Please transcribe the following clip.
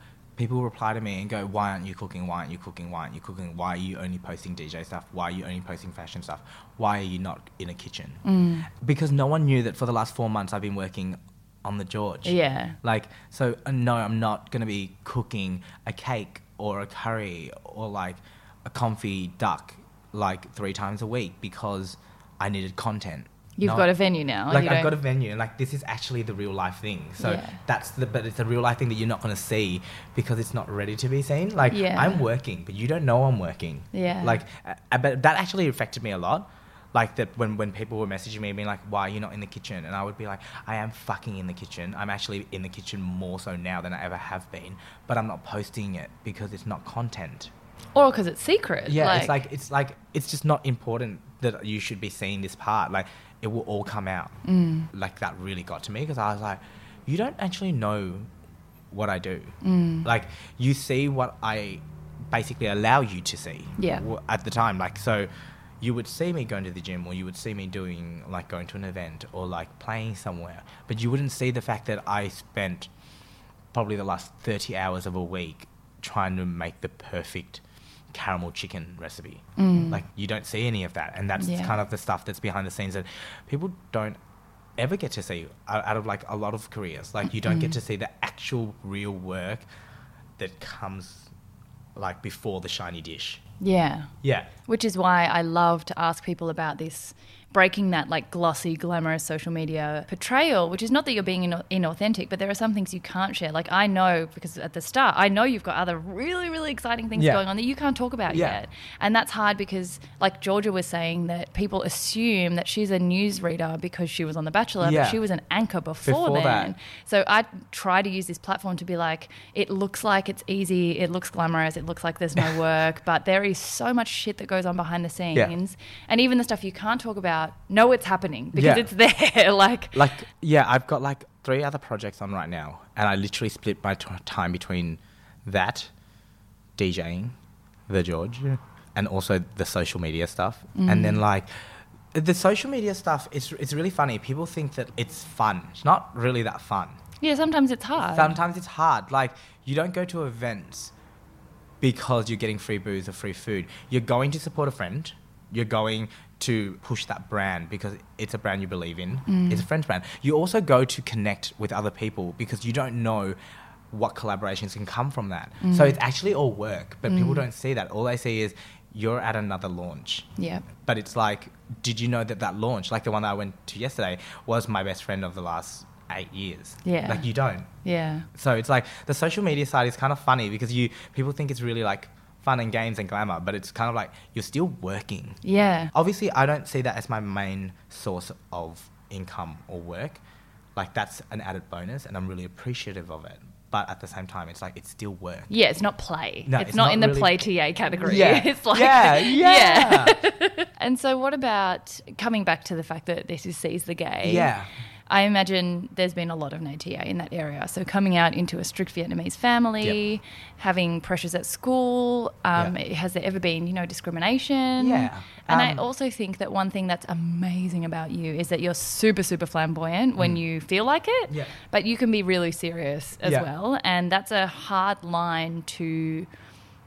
people reply to me and go, "Why aren't you cooking? Why aren't you cooking? Why aren't you cooking? Why are you only posting DJ stuff? Why are you only posting fashion stuff? Why are you not in a kitchen?" Because no one knew that for the last four months I've been working on the George. Yeah. Like, so uh, no, I'm not going to be cooking a cake or a curry or like a confit duck like three times a week because I needed content. You've No- got a venue now. like you I've don't- got a venue, and like this is actually the real life thing. So Yeah. that's the, but it's a real life thing that you're not going to see because it's not ready to be seen. Like Yeah. I'm working, but you don't know I'm working. Yeah. Like, uh, uh, but that actually affected me a lot. Like that when when people were messaging me, being like, "Why are you not in the kitchen?" and I would be like, "I am fucking in the kitchen. I'm actually in the kitchen more so now than I ever have been, but I'm not posting it because it's not content." or because it's secret. Yeah, it's like it's like it's just not important that you should be seeing this part. Like it will all come out. Mm. Like that really got to me because I was like, you don't actually know what I do. Mm. Like you see what I basically allow you to see. Yeah. w- At the time, like so. You would see me going to the gym, or you would see me doing like going to an event, or like playing somewhere, but you wouldn't see the fact that I spent probably the last 30 hours of a week trying to make the perfect caramel chicken recipe. Like you don't see any of that. And that's Yeah. kind of the stuff that's behind the scenes that people don't ever get to see out out of like a lot of careers. Like you don't get to see the actual real work that comes like before the shiny dish. yeah, Yeah. which is why I love to ask people about this, breaking that like glossy, glamorous social media portrayal. Which is not that you're being ina- inauthentic, but there are some things you can't share. Like I know because at the start, I know you've got other really, really exciting things Yeah. going on that you can't talk about Yeah. yet, and that's hard because, like Georgia was saying, that people assume that she's a newsreader because she was on The Bachelor, Yeah. but she was an anchor before, Before that. then. So I try to use this platform to be like, it looks like it's easy, it looks glamorous, it looks like there's no work, but there is so much shit that goes on behind the scenes. And even the stuff you can't talk about, know it's happening because Yeah. it's there. like, Like, yeah, I've got like three other projects on right now, and I literally split my t- time between that, DJing, the George, and also the social media stuff. And then like the social media stuff, it's it's really funny. People think that it's fun. It's not really that fun. yeah, sometimes it's hard. Sometimes it's hard. Like you don't go to events because you're getting free booze or free food. You're going to support a friend. You're going to push that brand because it's a brand you believe in. Mm. It's a friend's brand. You also go to connect with other people because you don't know what collaborations can come from that. Mm. So it's actually all work, but people don't see that. All they see is you're at another launch yeah. but it's like, did you know that that launch, like the one that I went to yesterday, was my best friend of the last eight years? Yeah. Like you don't. Yeah. So it's like the social media side is kind of funny because you people think it's really like fun and games and glamour, but it's kind of like you're still working. Yeah. Obviously, I don't see that as my main source of income or work. Like that's an added bonus, and I'm really appreciative of it. But at the same time, it's like it's still work. Yeah, it's not play. No, it's, it's not, not in the really- play TA category. Yeah. it's like yeah, yeah. And so, what about coming back to the fact that this is Seize the Gay? Yeah. I imagine there's been a lot of no TA in that area. So, coming out into a strict Vietnamese family, having pressures at school, um, Yeah. has there ever been, you know, discrimination? Yeah. And I Um, also think that one thing that's amazing about you is that you're super, super flamboyant mm. when you feel like it, Yeah. but you can be really serious as Yeah. well. And that's a hard line to